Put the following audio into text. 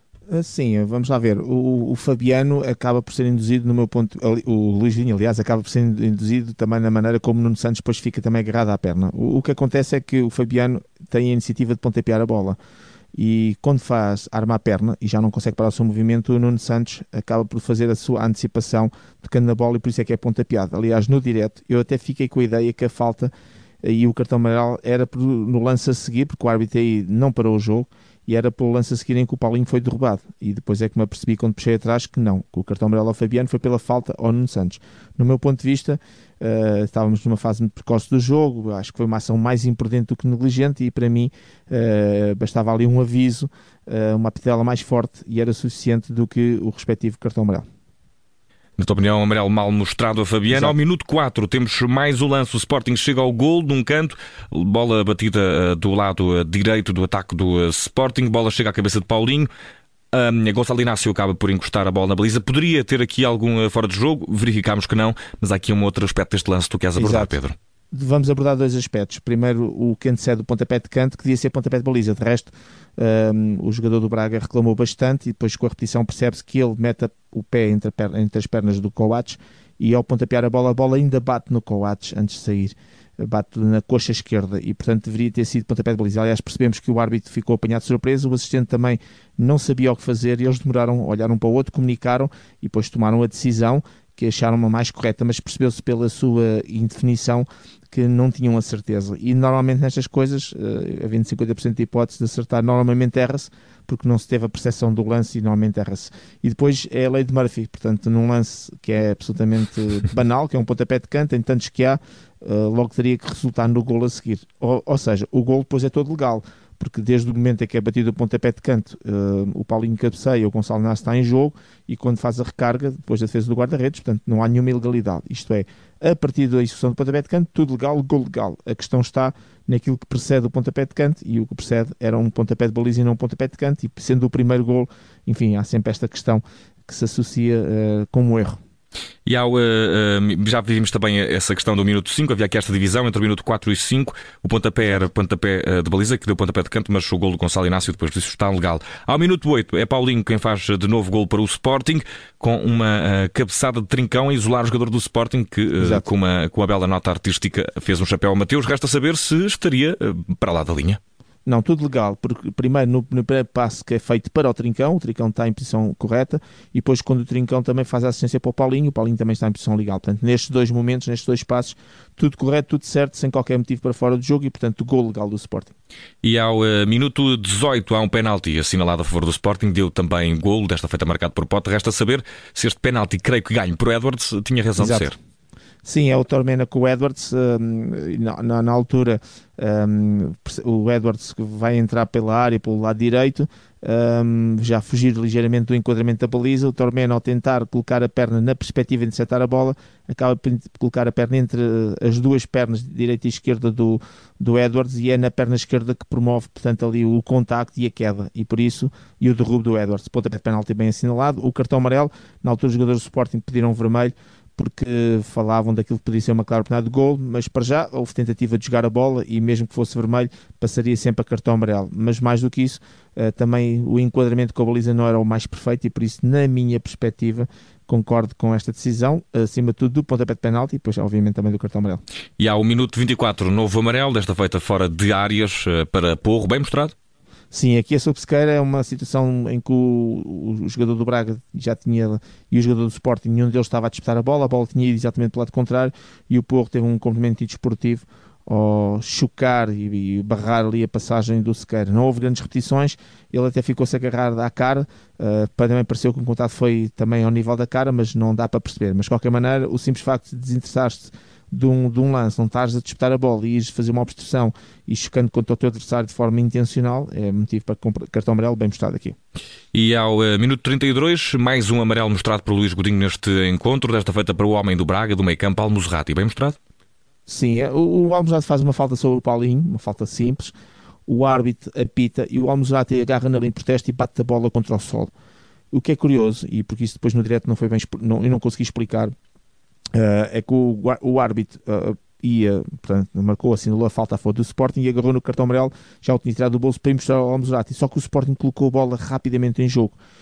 Ah, sim, vamos lá ver. O, o, Fabiano acaba por ser induzido, no meu ponto. O Luís Vinho, aliás, acaba por ser induzido também na maneira como Nuno Santos depois fica também agarrado à perna. O, o que acontece é que o Fabiano tem a iniciativa de pontapear a bola. E quando faz arma a perna e já não consegue parar o seu movimento, o Nuno Santos acaba por fazer a sua antecipação tocando na bola e por isso é que é pontapeado. Aliás, no direto, eu até fiquei com a ideia que a falta e o cartão amarelo era no lance a seguir, porque o árbitro aí não parou o jogo, e era pelo lance a seguir em que o Paulinho foi derrubado. E depois é que me apercebi quando puxei atrás que não, que o cartão amarelo ao Fabiano foi pela falta ao Nuno Santos. No meu ponto de vista, uh, estávamos numa fase muito precoce do jogo, acho que foi uma ação mais imprudente do que negligente e para mim uh, bastava ali um aviso, uh, uma pitela mais forte e era suficiente do que o respectivo cartão amarelo. Na tua opinião, amarelo mal mostrado a Fabiano. Exato. Ao minuto 4 temos mais o lance. O Sporting chega ao gol num canto. Bola batida uh, do lado uh, direito do ataque do uh, Sporting. Bola chega à cabeça de Paulinho. Um, Gonçalo Inácio acaba por encostar a bola na baliza. Poderia ter aqui algum fora de jogo. Verificámos que não. Mas há aqui um outro aspecto deste lance que tu queres abordar, Exato. Pedro vamos abordar dois aspectos. Primeiro, o que antecede o pontapé de canto, que devia ser pontapé de baliza. De resto, um, o jogador do Braga reclamou bastante e depois com a repetição percebe-se que ele mete o pé entre, entre, as pernas do Coates e ao pontapear a bola, a bola ainda bate no Coates antes de sair. Bate na coxa esquerda e, portanto, deveria ter sido pontapé de baliza. Aliás, percebemos que o árbitro ficou apanhado de surpresa, o assistente também não sabia o que fazer e eles demoraram, olharam um para o outro, comunicaram e depois tomaram a decisão que acharam uma mais correta, mas percebeu-se pela sua indefinição que não tinham a certeza. E normalmente nestas coisas, uh, havendo 50% de hipótese de acertar, normalmente erra-se, porque não se teve a percepção do lance e normalmente erra-se. E depois é a lei de Murphy, portanto, num lance que é absolutamente banal, que é um pontapé de canto, em tantos que há, uh, logo teria que resultar no gol a seguir. Ou, ou seja, o gol depois é todo legal porque desde o momento em que é batido o pontapé de canto, uh, o Paulinho cabeceia, o Gonçalo Nasce está em jogo e quando faz a recarga, depois da defesa do guarda-redes, portanto não há nenhuma ilegalidade. Isto é, a partir da execução do pontapé de canto, tudo legal, gol legal. A questão está naquilo que precede o pontapé de canto e o que precede era um pontapé de baliza e não um pontapé de canto e sendo o primeiro gol, enfim, há sempre esta questão que se associa uh, como erro. E ao, uh, uh, já vimos também essa questão do minuto 5, havia aqui esta divisão entre o minuto 4 e 5. O pontapé era pontapé uh, de baliza, que deu pontapé de canto, mas o gol do Gonçalo Inácio depois disso está legal. Ao minuto 8 é Paulinho quem faz de novo gol para o Sporting, com uma cabeçada de trincão a isolar o jogador do Sporting, que com, uma, com uma bela nota artística fez um chapéu ao Mateus. Resta saber se estaria para lá da linha. Não, tudo legal, porque primeiro no, no primeiro passo que é feito para o Trincão, o Trincão está em posição correta, e depois quando o Trincão também faz a assistência para o Paulinho, o Paulinho também está em posição legal. Portanto, nestes dois momentos, nestes dois passos, tudo correto, tudo certo, sem qualquer motivo para fora do jogo e, portanto, gol legal do Sporting. E ao uh, minuto 18 há um penalti assinalado a favor do Sporting, deu também gol, desta feita marcado por Pote. Resta saber se este penalti, creio que ganho por Edwards, tinha razão Exato. de ser. Sim, é o Tormena com o Edwards. Um, na, na, altura, um, o Edwards vai entrar pela área, pelo lado direito, um, já fugir ligeiramente do enquadramento da baliza. O Tormena, ao tentar colocar a perna na perspectiva de interceptar a bola, acaba por colocar a perna entre as duas pernas, direita e esquerda, do, do Edwards, e é na perna esquerda que promove, portanto, ali o contacto e a queda, e por isso, e o derrubo do Edwards. Ponta de penalti bem assinalado. O cartão amarelo, na altura, os jogadores do Sporting pediram vermelho porque falavam daquilo que podia ser uma clara oportunidade de gol, mas para já houve tentativa de jogar a bola e mesmo que fosse vermelho passaria sempre a cartão amarelo. Mas mais do que isso, uh, também o enquadramento com a baliza não era o mais perfeito e por isso, na minha perspectiva, concordo com esta decisão, acima de tudo do pontapé de penalti e depois, obviamente, também do cartão amarelo. E há o minuto 24, novo amarelo, desta feita fora de áreas uh, para Porro, bem mostrado? Sim, aqui a Sobsequeira é uma situação em que o, o, jogador do Braga já tinha e o jogador do Sporting, nenhum deles estava a disputar a bola, a bola tinha ido exatamente para o lado contrário e o Porro teve um complemento desportivo ao chocar e, e, barrar ali a passagem do Sequeira. Não houve grandes repetições, ele até ficou-se agarrado à cara, uh, também pareceu que o contato foi também ao nível da cara, mas não dá para perceber. Mas de qualquer maneira, o simples facto de desinteressar-se de um, de um lance, não estás a disputar a bola e ires fazer uma obstrução e chocando contra o teu adversário de forma intencional, é motivo para cartão amarelo bem mostrado aqui. E ao uh, minuto 32, mais um amarelo mostrado por Luís Godinho neste encontro, desta feita para o homem do Braga, do meio campo, Almozerati, bem mostrado? Sim, é, o, o Almozerati faz uma falta sobre o Paulinho, uma falta simples, o árbitro apita e o Almozerati agarra na linha de protesto e bate a bola contra o solo. O que é curioso, e porque isso depois no direto não foi bem, não, eu não consegui explicar, Uh, é que o, o árbitro uh, ia, portanto, marcou, assinalou a falta a favor do Sporting e agarrou no cartão amarelo, já o tinha tirado do bolso para ir mostrar ao Almozrati. Só que o Sporting colocou a bola rapidamente em jogo